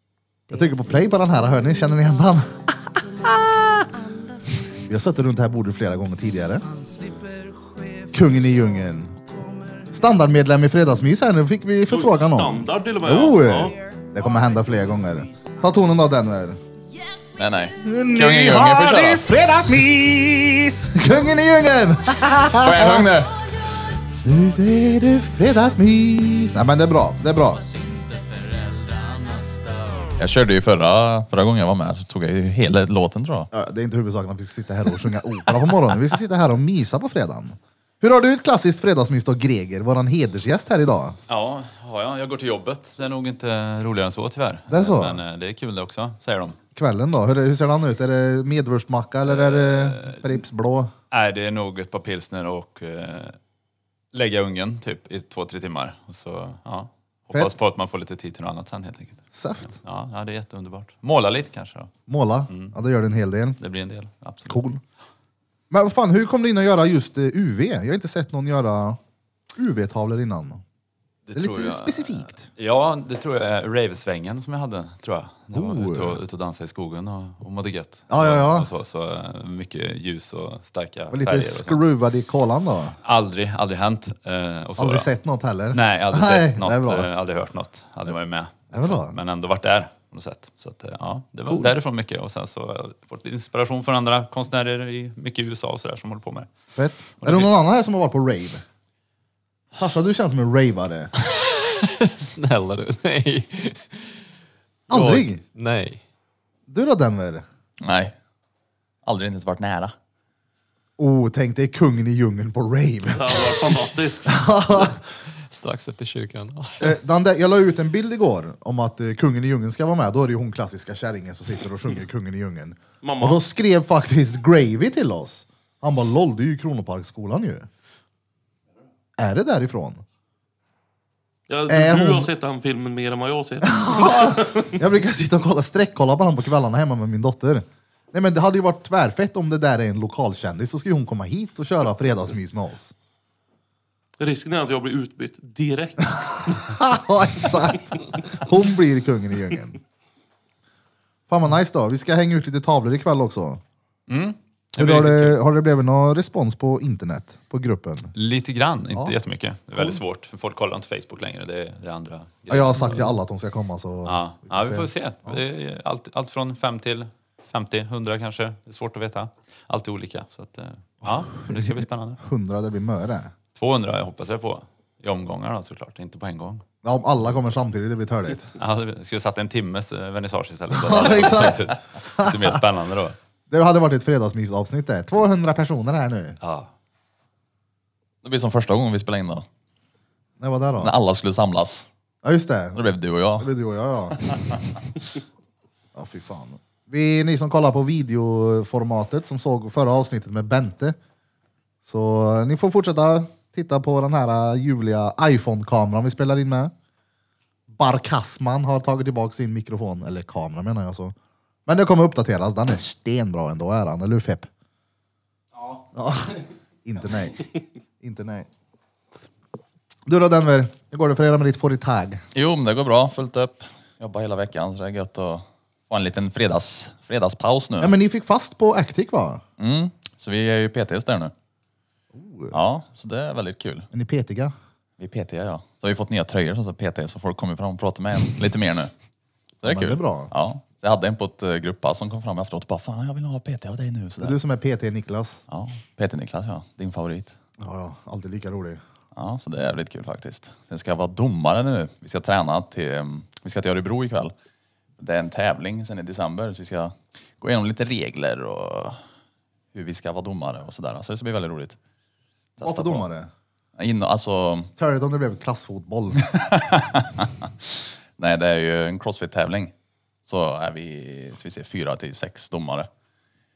Jag trycker på play på den här, hör ni? Känner ni igen den? Vi har suttit runt det här bordet flera gånger tidigare. Kungen i djungeln. Standardmedlem i Fredagsmys här nu, fick vi förfrågan om. Standard till och med. Jo, ja. Ja. det kommer hända flera gånger. Ta tonen då Denver. Nej, nej. Kungen i djungeln får köra. fredagsmys! Kungen i djungeln! Får jag sjunga nu? Nu är det fredagsmys! Nej men det är bra, det är bra. Jag körde ju förra, förra gången jag var med så tog jag ju hela låten tror jag. Ja, Det är inte huvudsaken att vi ska sitta här och sjunga opera på morgonen. Vi ska sitta här och mysa på fredagen. Hur har du ett klassiskt fredagsmys då, Greger? Våran hedersgäst här idag. Ja, har jag. Jag går till jobbet. Det är nog inte roligare än så tyvärr. Det är så? Men eh, det är kul det också, säger de. Kvällen då, hur, hur ser den ut? Är det medvurstmacka eller är Eh, det Pripps blå? Nej, det är nog ett par pilsner och eh, lägga ungen typ i två, tre timmar. Och så, ja. Hoppas Fett. på att man får lite tid till något annat sen helt enkelt. Saft? Ja, ja det är jätteunderbart. Måla lite kanske då. Måla? Mm. Ja, det gör det en hel del. Det blir en del. Absolut. Cool. Men vad fan, hur kom du in och göra just eh, UV? Jag har inte sett någon göra UV-tavlor innan. Det är tror lite jag- specifikt. Ja, det tror jag är rave-svängen som jag hade, tror jag. När jag Oh. var ute och, ute och dansade i skogen och, och mådde gött. Ja, ja, ja. Och så, så eh, mycket ljus och starka Och färger. lite Och sånt. skruvad i kolan då. aldrig, aldrig hänt. eh, Och så, Aldrig ja. sett något heller. Nej, aldrig sett Det är något, bra. eh, aldrig hört något, aldrig varit med. Liksom. Det var bra. Men ändå varit där på något sätt. Så att, eh, ja, det var därifrån mycket och sen så har jag fått inspiration från andra konstnärer i mycket i USA och sådär som håller på med det. Fett. Är det någon annan här som har varit på rave? Sasha, du känns som en raveare. Snälla du, nej. Aldrig? Jag, nej. Du då Denver? Nej. Aldrig ens varit nära. Oh, tänk dig kungen i djungeln på rave. Det var fantastiskt. Strax efter kyrkan. Eh, den där, jag la ut en bild igår om att eh, kungen i djungeln ska vara med. Då är det ju hon klassiska kärringen som sitter och sjunger kungen i djungeln. Mamma. Och då skrev faktiskt Gravy till oss. Han bara LOL, det är ju Kronoparksskolan ju. Är det därifrån? Ja, Är du Eh, hon- har sett den filmen mer än vad jag har sett. Jag brukar sitta och kolla, sträckkolla på honom på kvällarna hemma med min dotter. Nej men det hade ju varit tvärfett om det där är en lokalkändis, så ska ju hon komma hit och köra fredagsmys med oss. Risken är att jag blir utbytt direkt. Ja, exakt. Hon blir kungen i djungeln. Fan vad nice då. Vi ska hänga ut lite tavlor ikväll också. Hur Mm. blir har, riktigt det, har det blivit någon respons på internet? På gruppen? Lite grann, inte Ja. jättemycket. Det är väldigt svårt, för folk kollar inte Facebook längre. Det är, det är andra Ja, jag har sagt till alla att de ska komma så... ja. ja, vi får se. Det är allt, allt från 5 till 50, 100 kanske. Det är svårt att veta. Allt är olika. Så att, eh, ja, det ska bli spännande. 100, det blir möre. 200 jag hoppas jag på. I omgångar då såklart, inte på en gång. Ja, om alla kommer samtidigt, det blir törligt. Ja, det skulle satt en timmes eh, vernissage istället. Ja, exakt. Det är mer spännande då. Det hade varit ett fredagsmysavsnitt det. 200 personer här nu. Ja. Det blir som första gången vi spelade in då. När var det När då? alla skulle samlas. Ja, just det. Då blev du och Det jag. blir du och jag då. ja, fy fan. Vi, ni som kollar på videoformatet som såg förra avsnittet med Bente. Så eh, ni får fortsätta titta på den här eh, Julia iPhone-kameran vi spelar in med. Barkasman har tagit tillbaka sin mikrofon, eller kamera menar jag så. Men det kommer uppdateras, den är stenbra ändå är han, eller hur Fepp? Ja. Inte nej. Inte nej. Du då Denver, hur går det för er med ditt företag? Jo, men det går bra. Fullt upp. Jobbar hela veckan så det är gött att få en liten fredags, fredagspaus nu. Ja, men ni fick fast på Actic va? Mm. Så vi är ju PTs där nu. Oh. Ja, så det är väldigt kul. Är ni petiga? Vi är petiga ja. Så har vi fått nya tröjor som står PT så folk kommer fram och pratar med en lite mer nu. Så det är men kul. det är bra. Ja. Så jag hade en på ett eh, grupppass som kom fram efteråt och bara Fan jag vill ha PT av dig nu. Så Det är du som är PT Niklas. Ja, PT-Niklas ja. Din favorit. Ja, ja. Alltid lika rolig. Ja, så det är jävligt kul faktiskt. Sen ska jag vara domare nu. Vi ska träna till, um, vi ska till Örebro ikväll. Det är en tävling sen i december så vi ska gå igenom lite regler och hur vi ska vara domare och sådär. Så det ska bli väldigt roligt. Testa Vad för på. domare? In, alltså, Törligt om det blev klassfotboll. nej det är ju en crossfit-tävling. Så är vi, så vi ser fyra till sex domare